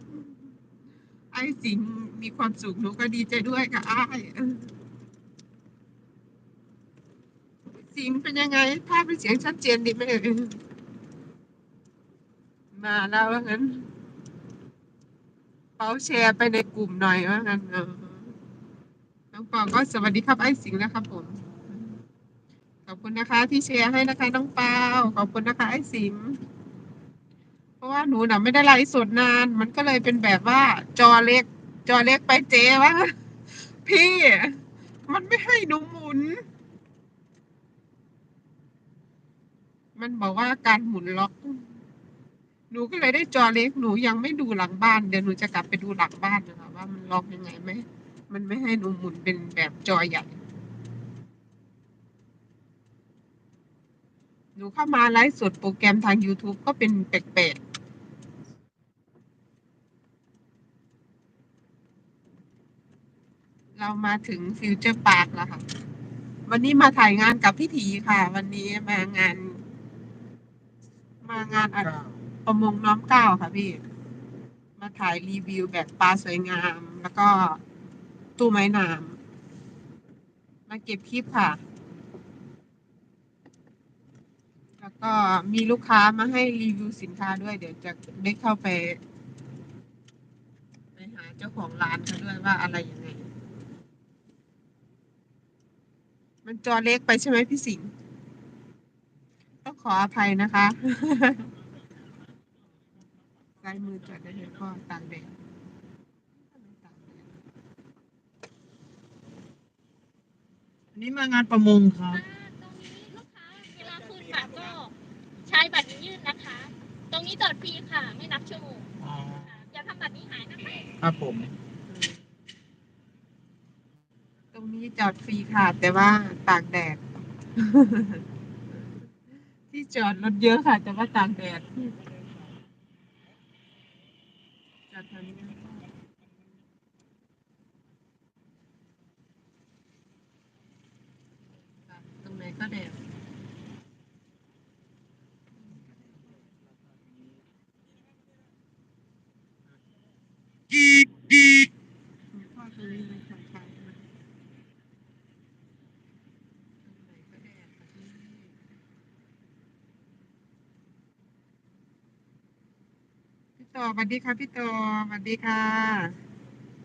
ไอ้สิงมีความสุขหนูก็ดีใจด้วยค่ะอ้ายสิงเป็นยังไง ภาพเป็นเสียงชัดเจนดีไหมเอ่ยมาแล้วว่างั้นเปาแชร์ไปในกลุ่มหน่อยว่างั้นเออน้องปอก็สวัสดีครับไอ้สิงห์นะครับผม ขอบคุณนะคะที่แชร์ให้นะคะน้องเปาขอบคุณนะคะไอ้สิม เพราะว่าหนูน่ะไม่ได้ไลฟ์สดนาน มันก็เลยเป็นแบบว่าจอเล็ก จอเล็กไปเจ๊ว่าพี่ มันไม่ให้หนูหมุน มันบอกว่าการหมุนล็อก หนูก็เลยได้จอเล็ก หนูยังไม่ดูหลังบ้าน เดี๋ยวหนูจะกลับไปดูหลังบ้านนะคะว่ามันล็อกยังไงไหม มันไม่ให้หนูหมุนเป็นแบบจอใหญ่หนูเข้ามาไลฟ์สดโปรแกรมทาง YouTube ก็เป็นแปลกๆ เรามาถึงฟิวเจอร์พาร์คแล้วค่ะ วันนี้มาถ่ายงานกับพี่ถีค่ะ วันนี้มางาน มางานอะประมงน้อมเกล้าค่ะพี่ มาถ่ายรีวิวแบบปลาสวยงาม แล้วก็ตู้ไม้น้ำมาเก็บคลิปค่ะ แล้วก็มีลูกค้ามาให้รีวิวสินค้าด้วย เดี๋ยวจะได้เข้าไป ไปหาเจ้าของร้านเขาด้วยว่าอะไรยังไง มันจอเล็กไปใช่ไหมพี่สิงห์ต้องขออภัยนะคะซ้ายมือจอดได้เลยก็ตากแดดตากแดดอันนี้มางานประมงครับอ่าตรงนี้ลูกค้าเวลาขึ้นบัตรก็ใช้บัตรนี้ยื่นนะคะ ตรงนี้จอดฟรีค่ะ ไม่นับชั่วโมงอ๋ออ่าอย่าทำบัตรนี้หายนะคะ ครับผมต รงนี้จอดฟรีค่ะ แต่ว่าตากแดด ที่จอดรถเยอะค่ะ แต่ว่าตากแดดจอดแถวนี้นะคะตรงไหนก็แดดพ่อตรงนี้เลยค่ะค่ะตรงไหนก็แดดค่ะที่นี่ พี่ต่อสวัสดีค่ะพี่ต่อสวัสดีค่ะ